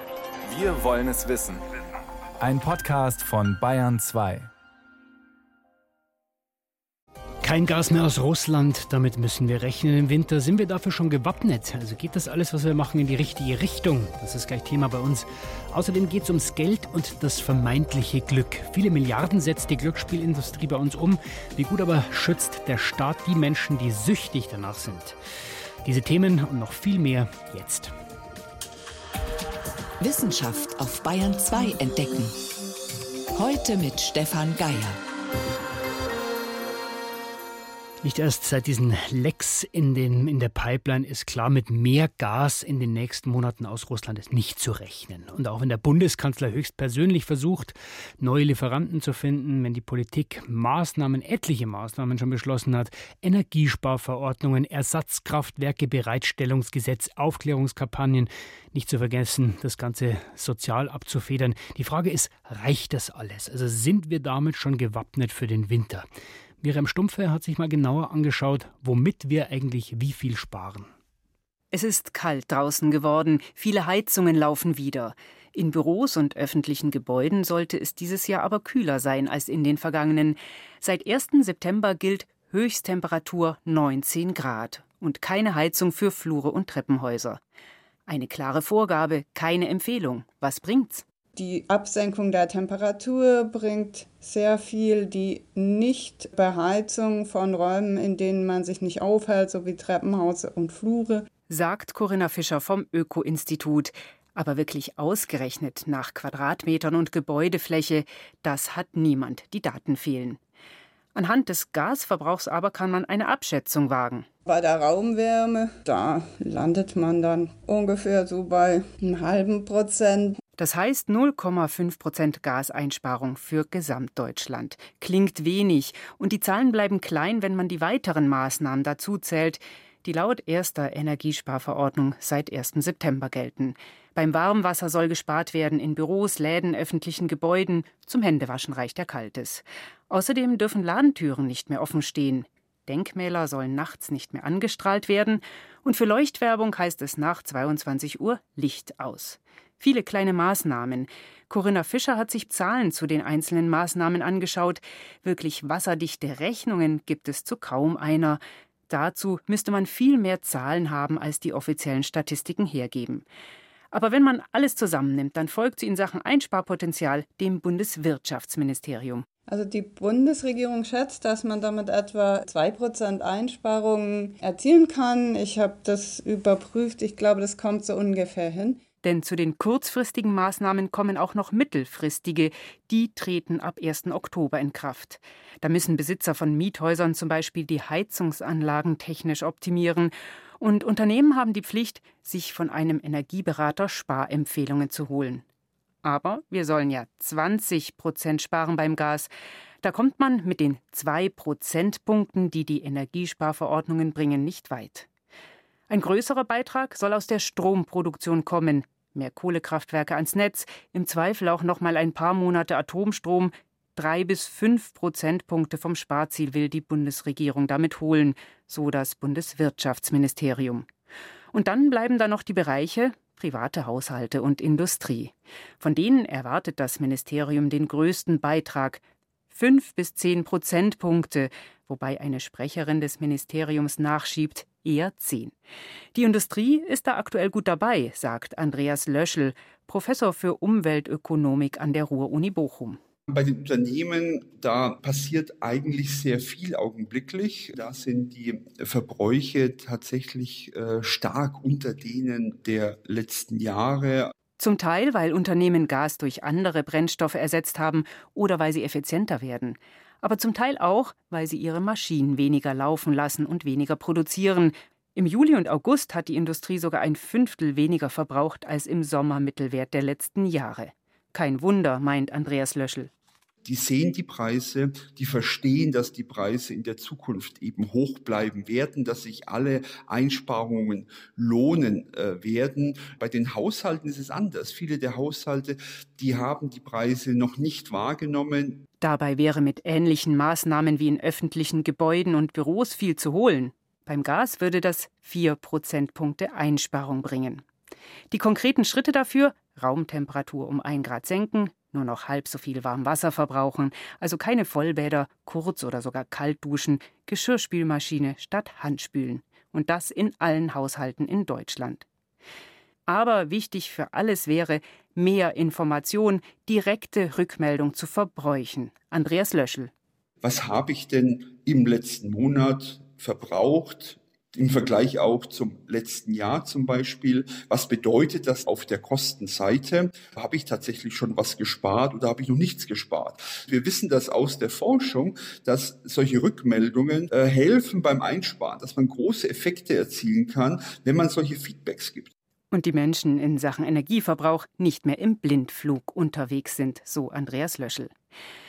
Wir wollen es wissen. Ein Podcast von Bayern 2. Kein Gas mehr aus Russland, damit müssen wir rechnen. Im Winter sind wir dafür schon gewappnet. Also geht das alles, was wir machen, in die richtige Richtung. Das ist gleich Thema bei uns. Außerdem geht es ums Geld und das vermeintliche Glück. Viele Milliarden setzt die Glücksspielindustrie bei uns um. Wie gut aber schützt der Staat die Menschen, die süchtig danach sind? Diese Themen und noch viel mehr jetzt. Wissenschaft auf Bayern 2 entdecken. Heute mit Stefan Geier. Nicht erst seit diesen Lecks in, den, in der Pipeline ist klar, mit mehr Gas in den nächsten Monaten aus Russland ist nicht zu rechnen. Und auch wenn der Bundeskanzler höchstpersönlich versucht, neue Lieferanten zu finden, wenn die Politik Maßnahmen, etliche Maßnahmen schon beschlossen hat, Energiesparverordnungen, Ersatzkraftwerke, Bereitstellungsgesetz, Aufklärungskampagnen, nicht zu vergessen, das Ganze sozial abzufedern. Die Frage ist, reicht das alles? Also sind wir damit schon gewappnet für den Winter? Miriam Stumpfe hat sich mal genauer angeschaut, womit wir eigentlich wie viel sparen. Es ist kalt draußen geworden, viele Heizungen laufen wieder. In Büros und öffentlichen Gebäuden sollte es dieses Jahr aber kühler sein als in den vergangenen. Seit 1. September gilt Höchsttemperatur 19 Grad und keine Heizung für Flure und Treppenhäuser. Eine klare Vorgabe, keine Empfehlung. Was bringt's? Die Absenkung der Temperatur bringt sehr viel. Die Nichtbeheizung von Räumen, in denen man sich nicht aufhält, so wie Treppenhaus und Flure. Sagt Corinna Fischer vom Öko-Institut. Aber wirklich ausgerechnet nach Quadratmetern und Gebäudefläche, das hat niemand. Die Daten fehlen. Anhand des Gasverbrauchs aber kann man eine Abschätzung wagen. Bei der Raumwärme, da landet man dann ungefähr so bei einem halben Prozent. Das heißt 0,5 Prozent Gaseinsparung für Gesamtdeutschland. Klingt wenig und die Zahlen bleiben klein, wenn man die weiteren Maßnahmen dazu zählt, die laut erster Energiesparverordnung seit 1. September gelten. Beim Warmwasser soll gespart werden in Büros, Läden, öffentlichen Gebäuden. Zum Händewaschen reicht der Kaltes. Außerdem dürfen Ladentüren nicht mehr offen stehen. Denkmäler sollen nachts nicht mehr angestrahlt werden. Und für Leuchtwerbung heißt es nach 22 Uhr Licht aus. Viele kleine Maßnahmen. Corinna Fischer hat sich Zahlen zu den einzelnen Maßnahmen angeschaut. Wirklich wasserdichte Rechnungen gibt es zu kaum einer. Dazu müsste man viel mehr Zahlen haben, als die offiziellen Statistiken hergeben. Aber wenn man alles zusammennimmt, dann folgt sie in Sachen Einsparpotenzial dem Bundeswirtschaftsministerium. Also die Bundesregierung schätzt, dass man damit etwa 2% Einsparungen erzielen kann. Ich habe das überprüft. Ich glaube, das kommt so ungefähr hin. Denn zu den kurzfristigen Maßnahmen kommen auch noch mittelfristige. Die treten ab 1. Oktober in Kraft. Da müssen Besitzer von Miethäusern zum Beispiel die Heizungsanlagen technisch optimieren. Und Unternehmen haben die Pflicht, sich von einem Energieberater Sparempfehlungen zu holen. Aber wir sollen ja 20 Prozent sparen beim Gas. Da kommt man mit den zwei Prozentpunkten, die die Energiesparverordnungen bringen, nicht weit. Ein größerer Beitrag soll aus der Stromproduktion kommen. Mehr Kohlekraftwerke ans Netz, im Zweifel auch noch mal ein paar Monate Atomstrom. Drei bis fünf Prozentpunkte vom Sparziel will die Bundesregierung damit holen, so das Bundeswirtschaftsministerium. Und dann bleiben da noch die Bereiche private Haushalte und Industrie. Von denen erwartet das Ministerium den größten Beitrag, fünf bis zehn Prozentpunkte, wobei eine Sprecherin des Ministeriums nachschiebt, eher zehn. Die Industrie ist da aktuell gut dabei, sagt Andreas Löschel, Professor für Umweltökonomik an der Ruhr-Uni Bochum. Bei den Unternehmen, da passiert eigentlich sehr viel augenblicklich. Da sind die Verbräuche tatsächlich äh, stark unter denen der letzten Jahre. Zum Teil, weil Unternehmen Gas durch andere Brennstoffe ersetzt haben oder weil sie effizienter werden. Aber zum Teil auch, weil sie ihre Maschinen weniger laufen lassen und weniger produzieren. Im Juli und August hat die Industrie sogar ein Fünftel weniger verbraucht als im Sommermittelwert der letzten Jahre. Kein Wunder, meint Andreas Löschel die sehen die Preise, die verstehen, dass die Preise in der Zukunft eben hoch bleiben werden, dass sich alle Einsparungen lohnen äh, werden. Bei den Haushalten ist es anders. Viele der Haushalte, die haben die Preise noch nicht wahrgenommen. Dabei wäre mit ähnlichen Maßnahmen wie in öffentlichen Gebäuden und Büros viel zu holen. Beim Gas würde das 4 Prozentpunkte Einsparung bringen. Die konkreten Schritte dafür Raumtemperatur um 1 Grad senken, nur noch halb so viel warm Wasser verbrauchen, also keine Vollbäder, kurz oder sogar kalt duschen, Geschirrspülmaschine statt Handspülen. Und das in allen Haushalten in Deutschland. Aber wichtig für alles wäre, mehr Information, direkte Rückmeldung zu Verbräuchen. Andreas Löschel. Was habe ich denn im letzten Monat verbraucht, im Vergleich auch zum letzten Jahr zum Beispiel. Was bedeutet das auf der Kostenseite? Habe ich tatsächlich schon was gespart oder habe ich noch nichts gespart? Wir wissen das aus der Forschung, dass solche Rückmeldungen äh, helfen beim Einsparen, dass man große Effekte erzielen kann, wenn man solche Feedbacks gibt. Und die Menschen in Sachen Energieverbrauch nicht mehr im Blindflug unterwegs sind, so Andreas Löschel.